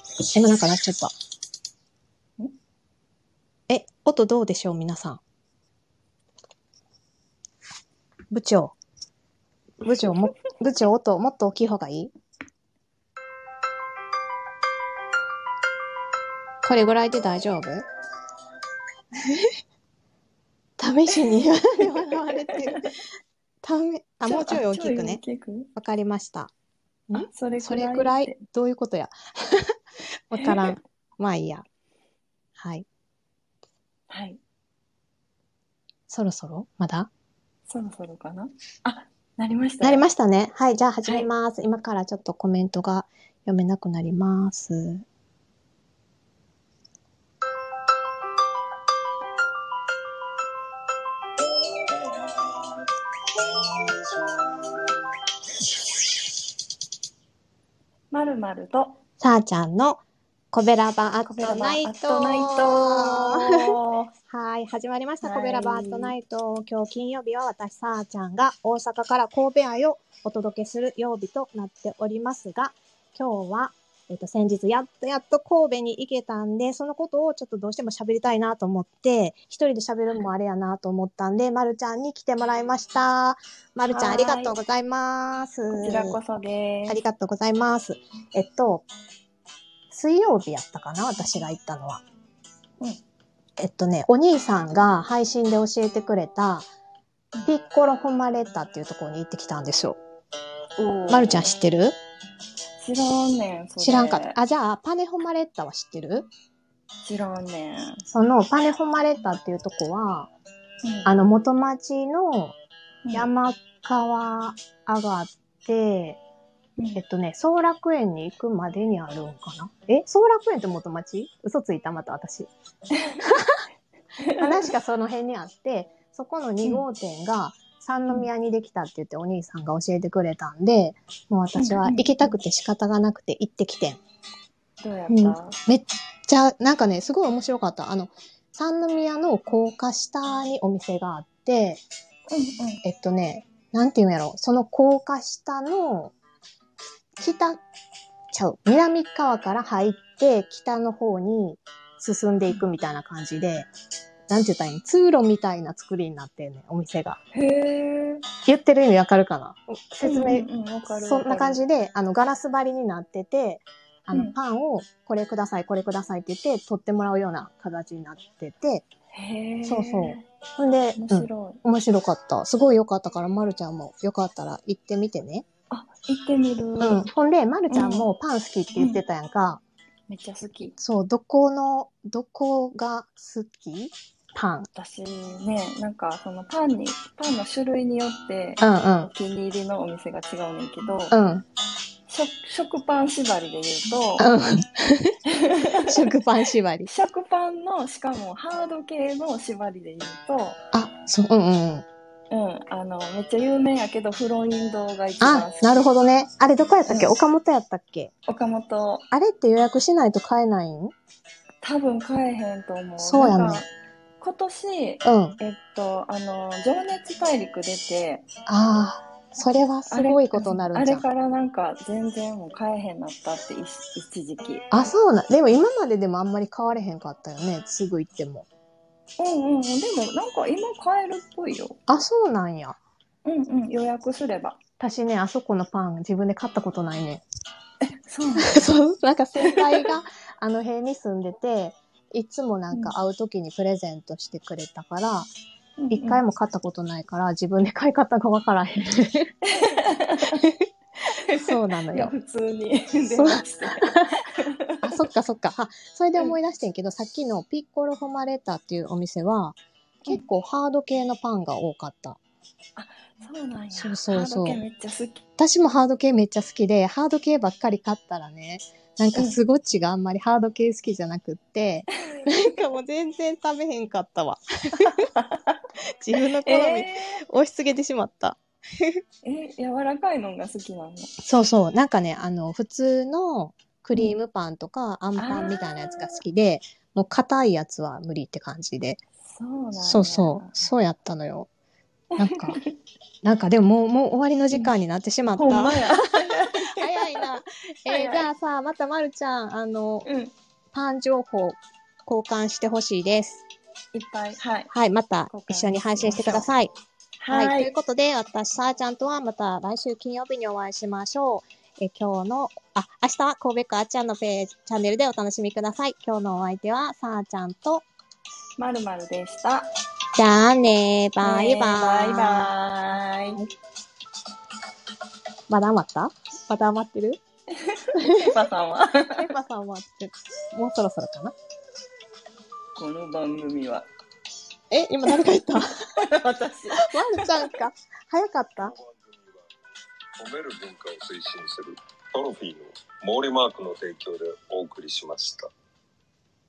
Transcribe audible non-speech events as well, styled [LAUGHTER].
今なんかなっちゃったん。え、音どうでしょう皆さん。部長。部長も、部長音もっと大きい方がいいこれぐらいで大丈夫 [LAUGHS] 試しに [LAUGHS] 笑われてる。ため、あ、もうちょい大きくね。ちょい大きくわかりました。あ、それくそらいれって。くらい、どういうことや。 [LAUGHS] わから [LAUGHS] ん。まあいいや。はい。はい。そろそろまだそろそろかなあ、なりました。なりまししたね。はい、じゃあ始めます。今からちょっとコメントが読めなくなります。まるまると、さあちゃんのコベラバアコッベラトバナイアトットナイト。はい、始まりました。はいコベラバートナイト。今日金曜日は私、さあちゃんが大阪から神戸愛をお届けする曜日となっておりますが、今日は、えっ、と、先日やっとやっと神戸に行けたんで、そのことをちょっとどうしても喋りたいなと思って、一人で喋るのもあれやなと思ったんで、まるちゃんに来てもらいました。まるちゃん、はあーりいがとうございます。こちらこそであすり。がとうございます。えっと、水曜日やったかな私が行ったのは。うんえっとね、お兄さんが配信で教えてくれた、ピッコロホマレッタっていうところに行ってきたんですよ。おーまるちゃん知ってる知らんねん、それ知らんかった。あ、じゃあ、パネホマレッタは知ってる知らんねん。そのパネホマレッタっていうとこは、あの、の元町のうん、山川上がって、うんえっとね、総楽園に行くまでにあるんかなえ総楽園って元町嘘ついたまた [LAUGHS] 私。話がその辺にあって、そこの2号店が三宮にできたって言ってお兄さんが教えてくれたんで、もう私は行きたくて仕方がなくて行ってきてん。どうやった、じゃあ、なんかね、すごい面白かった。あの、三宮の高架下にお店があって、うんうん、えっとね、なんていうんやろ、その高架下の、北、ちゃう、南側から入って、北の方に進んでいくみたいな感じで、なんて言ったらいいん通路みたいな作りになってんねん、お店が。へえ。言ってる意味わかるかな説う明、んうんうん、わかるそんな感じわかで、あの、ガラス張りになってて、あの、うんパンをこれください、これくださいって言って、取ってもらうような形になってて、るへえ。そうそうほんで、面うん、白い。面白かった。すごい良かったから、まるちゃんもよかったら行ってみてね。あ、行ってみる。うん、ほんで、ま、るちゃんもパン好きって言ってたやんか、めっちゃ好き。そうどこのどこが好きパン私ね、なんかそのパンに、パンの種類によって、うんお気に入りのお店が違うねんけど、うんうん [LAUGHS] 食食パン縛りで言うと、うん食パン縛り食パンの、しかもハード系の縛りで言うと、あそううんうんうんうん、あの、めっちゃ有名やけど、フロインドが一番あ好き。なるほどねあれどこやったっけ、うん岡本やったっけ岡本、あれって予約しないと買えないん多分買えへんと思う。そうやねなんか今年、うんえっと、あの、情熱大陸出て、あーそれはすごいことになるんじゃあれんからなんか全然もう買えへんなったって一一時期。あそうなんでも今まででもあんまり買われへんかったよねすぐ行ってもうんうんうん。でもなんか今買えるっぽいよ。あそうなんやうんうん。予約すれば。私ねあそこのパン自分で買ったことないねそうなん [LAUGHS] そう、なんか先輩 [LAUGHS] があの辺に住んでて、いつもなんか会う時にプレゼントしてくれたから、一、回も。も買ったことないから、自分で買い方がわから [LAUGHS] へん。そうなのいや、よ。普通に [LAUGHS] 出そうまして。あ、そっかそっか。あ、それで思い出してんけど、さっきのピッコロホマレタっていうお店は、結構ハード系のパンが多かった。そうなんや。そうそうそうハード系めっちゃ好き。私もハード系めっちゃ好きで、ハード系ばっかり買ったらね、なんかスゴッチがあんまりハード系好きじゃなくって、 [LAUGHS] なんかもう全然食べへんか [LAUGHS] ったわ。自分の好み、え押し付けてしまった。ー、え、柔らかいのが好きなのそうそう、なんかね、あの、普通のクリームパンとか、あんパンみたいなやつが好きで、もう硬いやつは無理って感じで。そうなんやそうそう、そうやったのよ。なんか、なんかでももう、もう終わりの時間になってしまった。ほんまや。 [LAUGHS] はいえーはいじゃあさ、またまるちゃん、あの、うん。いっパン情報交換してほしいです。ぱい。はい。はい、また交換一緒に配信してください。はい、はというい。ことで、私、さーちゃんとはまた来週金曜日にお会いしましょう。えー今日の、あ、明日は神戸区あっちゃんのページ、チャンネルでお楽しみください。今日のお相手は、さーちゃんと、まるまるでした。じゃあねー、バイバーイ。バイバーイ。まだ余ったまだ余ってるペッパさんはペッパさんはもうそろそろかなこの番組はえ、今誰か言った [LAUGHS] ワ [LAUGHS] 私ンちゃんか早かった褒める文化を推進するトロフィーの毛利マークの提供でお送りしました。